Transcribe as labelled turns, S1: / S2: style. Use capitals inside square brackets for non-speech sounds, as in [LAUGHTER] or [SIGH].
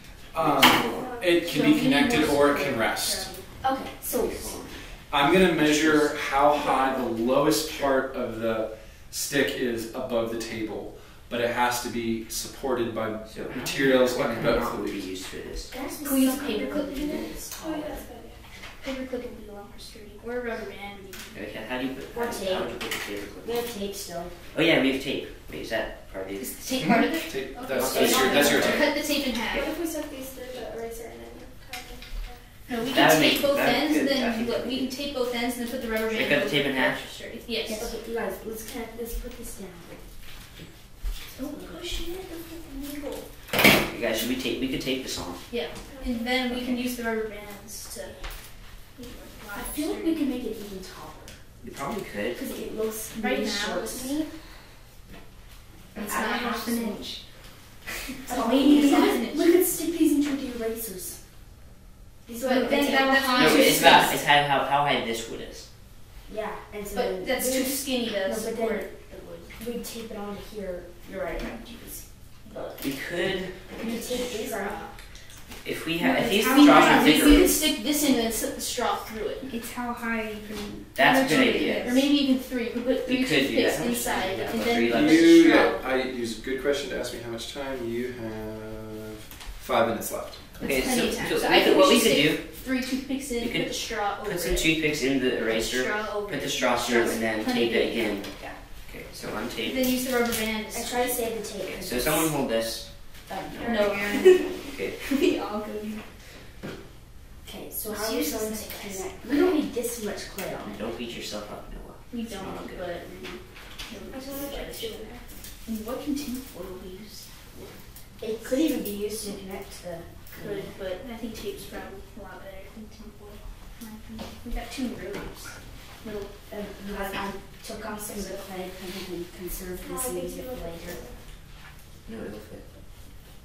S1: Um, it can be connected or it can rest.
S2: Okay, so
S1: I'm gonna measure how high the lowest part of the stick is above the table, but it has to be supported by
S3: So
S1: materials
S3: what
S1: like
S3: kind of
S1: both.
S3: knot would we use for this?
S2: there has to be
S4: Can we use
S2: some
S4: paper
S2: kind
S4: to do
S2: thing
S4: Oh, yeah,
S2: taller.
S4: that's good. Paper clip will be a lot more sturdy. Or a rubber band.
S3: Okay, how do you put?
S2: Or
S3: how,
S2: tape.
S3: how would you put the paper clip?
S2: We have tape still.
S3: Oh yeah, we have tape. Wait, is that part of it?
S4: Is the tape part of it?
S1: Tape-
S4: Okay,
S1: That's, that's your, that's your tape.
S4: Cut the tape in
S5: What
S4: half.
S5: if we stuck these through the eraser and then cut them?
S4: No, we
S3: That
S4: can
S3: would
S4: tape
S3: make-
S4: both
S3: that would
S4: ends,
S3: good.
S4: and
S3: I
S4: then
S3: think
S4: what-
S3: that
S4: we can tape both ends, and then put the rubber
S3: Should I
S4: band.
S3: cut the
S4: over
S3: tape in
S4: it.
S3: half?
S4: Sturdy. Yes.
S2: Okay, you guys, let's connect. Let's put this down.
S4: Don't push it. Don't wiggle.
S3: You guys, should we tape? We could tape this on.
S4: Yeah, and then we can use the rubber bands to.
S2: I feel like we can make it even taller
S3: We probably could.
S2: because it looks
S4: Right
S2: really
S4: now,
S2: short
S4: it's-
S2: to me.
S4: It's
S2: I
S4: not
S2: don't
S4: half an inch. Maybe
S2: we
S4: half an inch.
S2: we could stick these into the erasers. These
S4: But
S2: are
S4: then
S2: the
S4: that would
S2: tape-
S4: have
S3: No,
S4: too
S3: but it's about it's how how how high this wood is.
S2: Yeah, and so
S4: But that's
S2: we-
S4: too skinny to
S2: No, but
S4: support
S2: then-
S4: the wood.
S2: We tape it onto here. You're right. Jeez. But
S3: We could
S2: we tape these on.
S3: if we had if these
S4: We
S3: straws
S4: can-
S3: are
S4: we- we
S3: thicker.
S4: can stick this in and slip the straw through it.
S5: It's how high you can.
S3: That's a good
S4: Or
S3: idea.
S4: Or maybe even three. We put three
S3: could do
S4: toothpicks
S3: that. How much
S4: inside,
S3: time do we have?
S4: and then
S3: three
S4: put
S3: left?
S4: the
S1: You,
S4: straw.
S1: yeah, I use a good question to ask me how much time you have. Five minutes left.
S3: Okay,
S4: That's plenty
S3: so,
S4: of time.
S3: so
S4: So
S3: I
S4: I
S3: think
S4: think
S3: what
S4: we
S3: we
S4: should
S3: could do
S4: stick three toothpicks in,
S3: We
S4: put
S3: could
S4: the straw over
S3: put some
S4: it.
S3: toothpicks in the eraser,
S4: straw over
S3: put
S4: it.
S3: the straw through, and then
S4: Plenty
S3: tape
S4: of
S3: it again.
S4: Yeah.
S3: Okay, so untape.
S4: Then use the rubber band.
S2: I try to save the tape. 'cause
S3: So someone hold this.
S4: Oh, no. [LAUGHS]
S3: Okay.
S5: We all go.
S2: Okay, so how are we
S4: use
S2: going to
S4: like this.
S2: connect? We don't need this much clay on it.
S3: Don't beat yourself up, Noah.
S4: We don't, but.
S5: I just want to get two in there.
S4: And what can tinfoil be used?
S2: It could even be used to connect the.
S4: Could, but I think tape's probably a lot better than tinfoil. in my opinion. We got two rooms. Little.
S2: Uh, you guys, I took off some of the clay and conserved this and use it for later.
S3: No, it'll fit.